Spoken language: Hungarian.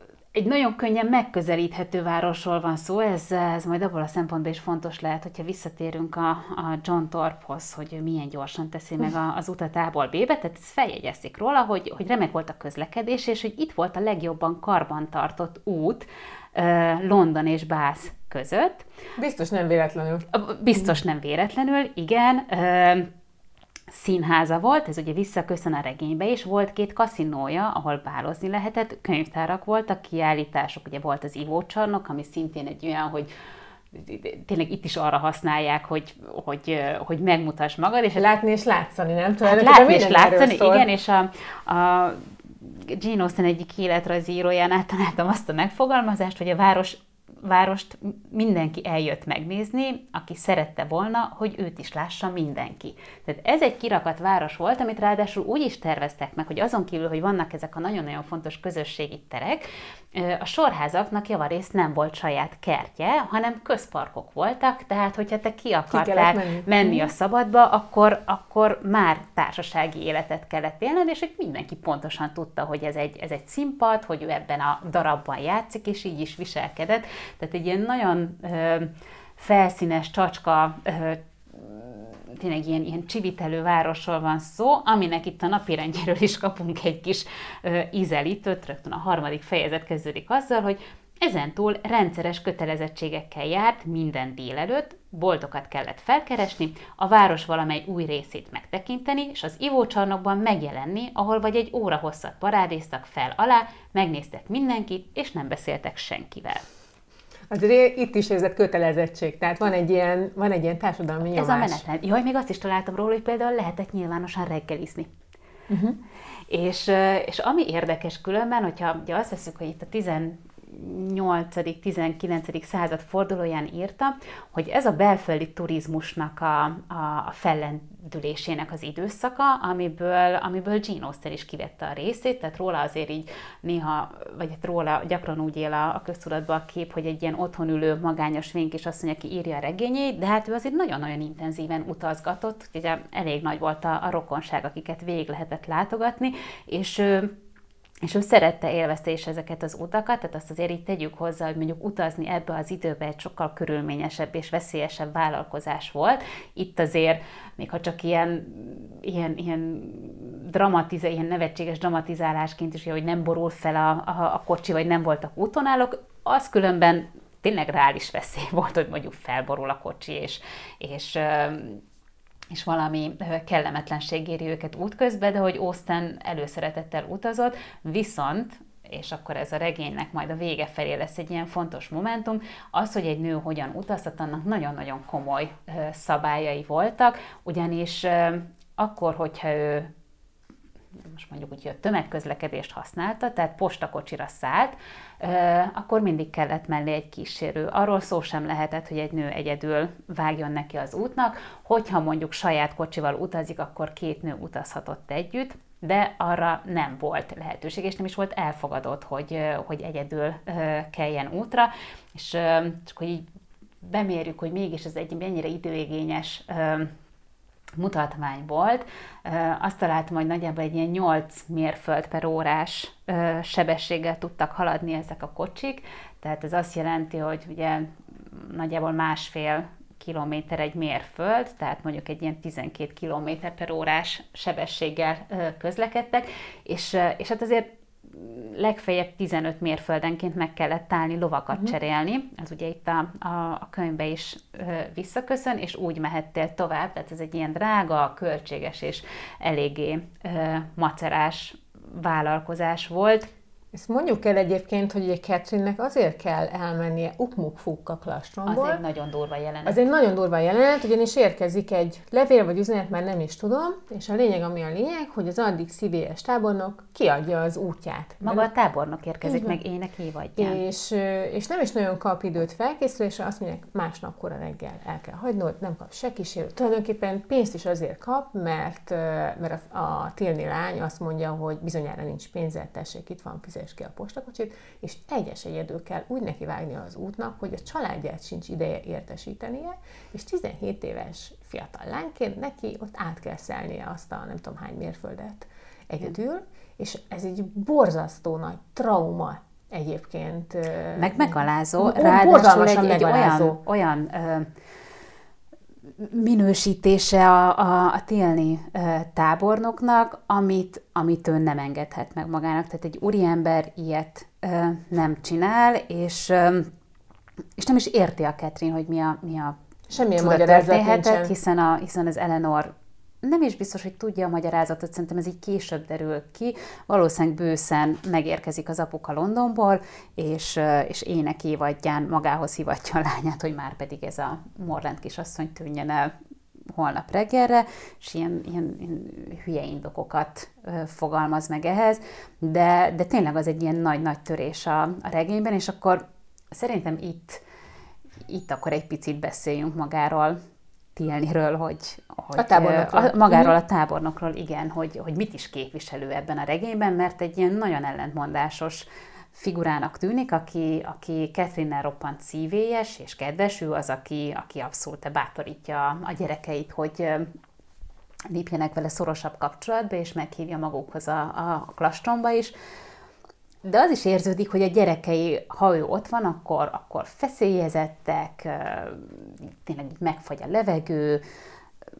egy nagyon könnyen megközelíthető városról van szó, ez, ez majd abból a szempontból is fontos lehet, hogyha visszatérünk a, a John Torphoz, hogy milyen gyorsan teszi meg a, az utat A-ból B-be, tehát ezt feljegyezték róla, hogy, hogy remek volt a közlekedés, és hogy itt volt a legjobban karbantartott út London és Bath között. Biztos nem véletlenül. Biztos nem véletlenül, igen színháza volt, ez ugye visszaköszön a regénybe, és volt két kaszinója, ahol bálozni lehetett, könyvtárak voltak, kiállítások, ugye volt az ivócsarnok, ami szintén egy olyan, hogy tényleg itt is arra használják, hogy, hogy, hogy megmutass magad. És látni és látszani, nem? Hát látni és látszani, igen, és a, a Jane Austen egyik életrajzíróján áttaláltam azt a megfogalmazást, hogy a város várost mindenki eljött megnézni, aki szerette volna, hogy őt is lássa mindenki. Tehát ez egy kirakat város volt, amit ráadásul úgy is terveztek meg, hogy azon kívül, hogy vannak ezek a nagyon-nagyon fontos közösségi terek, a sorházaknak javarészt nem volt saját kertje, hanem közparkok voltak, tehát hogyha te ki akartál ki menni. menni a mhm. szabadba, akkor, akkor már társasági életet kellett élned, és hogy mindenki pontosan tudta, hogy ez egy, ez egy színpad, hogy ő ebben a darabban játszik, és így is viselkedett. Tehát egy ilyen nagyon ö, felszínes, csacska, ö, tényleg ilyen, ilyen csivitelő városról van szó, aminek itt a napirendjéről is kapunk egy kis ö, ízelítőt, rögtön a harmadik fejezet kezdődik azzal, hogy Ezentúl rendszeres kötelezettségekkel járt minden délelőtt, boltokat kellett felkeresni, a város valamely új részét megtekinteni, és az ivócsarnokban megjelenni, ahol vagy egy óra hosszat parádéztak fel alá, megnéztek mindenkit, és nem beszéltek senkivel. Azért itt is érzett kötelezettség, tehát van egy ilyen, van egy ilyen társadalmi nyomás. Ez a menetrend. Jaj, még azt is találtam róla, hogy például lehetett nyilvánosan reggelizni. Uh-huh. És, és ami érdekes különben, hogyha ugye azt veszük, hogy itt a 8.-19. század fordulóján írta, hogy ez a belföldi turizmusnak a, a, a fellendülésének az időszaka, amiből, amiből Gene Austen is kivette a részét, tehát róla azért így néha, vagy hát róla gyakran úgy él a, a köztudatban a kép, hogy egy ilyen otthon ülő magányos mondja, aki írja a regényét, de hát ő azért nagyon-nagyon intenzíven utazgatott, ugye elég nagy volt a, a rokonság, akiket végig lehetett látogatni, és és ő szerette, élvezte is ezeket az utakat, tehát azt azért így tegyük hozzá, hogy mondjuk utazni ebbe az időbe egy sokkal körülményesebb és veszélyesebb vállalkozás volt. Itt azért, még ha csak ilyen, ilyen, ilyen, dramatize, ilyen nevetséges dramatizálásként is, hogy nem borul fel a, a, a kocsi, vagy nem voltak útonálók, az különben tényleg reális veszély volt, hogy mondjuk felborul a kocsi, és, és és valami kellemetlenség éri őket útközben, de hogy Austen előszeretettel utazott, viszont és akkor ez a regénynek majd a vége felé lesz egy ilyen fontos momentum, az, hogy egy nő hogyan utazhat, annak nagyon-nagyon komoly szabályai voltak, ugyanis akkor, hogyha ő most mondjuk úgy, hogy tömegközlekedést használta, tehát postakocsira szállt, akkor mindig kellett mellé egy kísérő. Arról szó sem lehetett, hogy egy nő egyedül vágjon neki az útnak, hogyha mondjuk saját kocsival utazik, akkor két nő utazhatott együtt, de arra nem volt lehetőség, és nem is volt elfogadott, hogy, hogy egyedül kelljen útra, és csak hogy így bemérjük, hogy mégis ez egy mennyire időigényes mutatvány volt. Azt találtam, hogy nagyjából egy ilyen 8 mérföld per órás sebességgel tudtak haladni ezek a kocsik, tehát ez azt jelenti, hogy ugye nagyjából másfél kilométer egy mérföld, tehát mondjuk egy ilyen 12 kilométer per órás sebességgel közlekedtek, és, és hát azért legfeljebb 15 mérföldenként meg kellett állni, lovakat uh-huh. cserélni, az ugye itt a, a, a könyvbe is ö, visszaköszön, és úgy mehettél tovább, tehát ez egy ilyen drága, költséges és eléggé ö, macerás vállalkozás volt. Ezt mondjuk el egyébként, hogy egy Catherine-nek azért kell elmennie Ukmukfuk a klastromból. Az egy nagyon durva jelenet. Az egy nagyon durva jelenet, ugyanis érkezik egy levél vagy üzenet, már nem is tudom, és a lényeg, ami a lényeg, hogy az addig CBS tábornok kiadja az útját. Maga a tábornok érkezik Igen. meg ének évadján. És, és nem is nagyon kap időt felkészülésre, azt mondják, másnap kora reggel el kell hagynod, nem kap se kísérő. Tulajdonképpen pénzt is azért kap, mert, mert a, a Tilni lány azt mondja, hogy bizonyára nincs pénze, tessék, itt van, fizes ki a postakocsit, és egyes egyedül kell úgy nekivágni az útnak, hogy a családját sincs ideje értesítenie, és 17 éves fiatal lányként neki ott át kell szelnie azt a nem tudom hány mérföldet egyedül, és ez egy borzasztó nagy trauma egyébként. Meg megalázó, ráadásul egy, egy olyan, olyan ö, minősítése a, a, a Tilni tábornoknak, amit, amit ő nem engedhet meg magának. Tehát egy úriember ilyet nem csinál, és, és nem is érti a Ketrin, hogy mi a, mi a Semmilyen magyarázat hiszen, a, hiszen az Eleanor nem is biztos, hogy tudja a magyarázatot, szerintem ez így később derül ki. Valószínűleg bőszen megérkezik az apuka Londonból, és, és ének évadján magához hivatja a lányát, hogy már pedig ez a Morland kisasszony tűnjen el holnap reggelre, és ilyen, ilyen, ilyen hülye indokokat fogalmaz meg ehhez, de, de tényleg az egy ilyen nagy-nagy törés a, a regényben, és akkor szerintem itt, itt akkor egy picit beszéljünk magáról, Tilniről, hogy, hogy a tábornokról. A, magáról mhm. a tábornokról, igen, hogy, hogy mit is képviselő ebben a regényben, mert egy ilyen nagyon ellentmondásos figurának tűnik, aki, aki Catherine-nel roppant szívélyes és kedves, ő az, aki, aki abszolút bátorítja a gyerekeit, hogy lépjenek vele szorosabb kapcsolatba, és meghívja magukhoz a, a klastromba is. De az is érződik, hogy a gyerekei, ha ő ott van, akkor, akkor feszélyezettek, tényleg megfagy a levegő,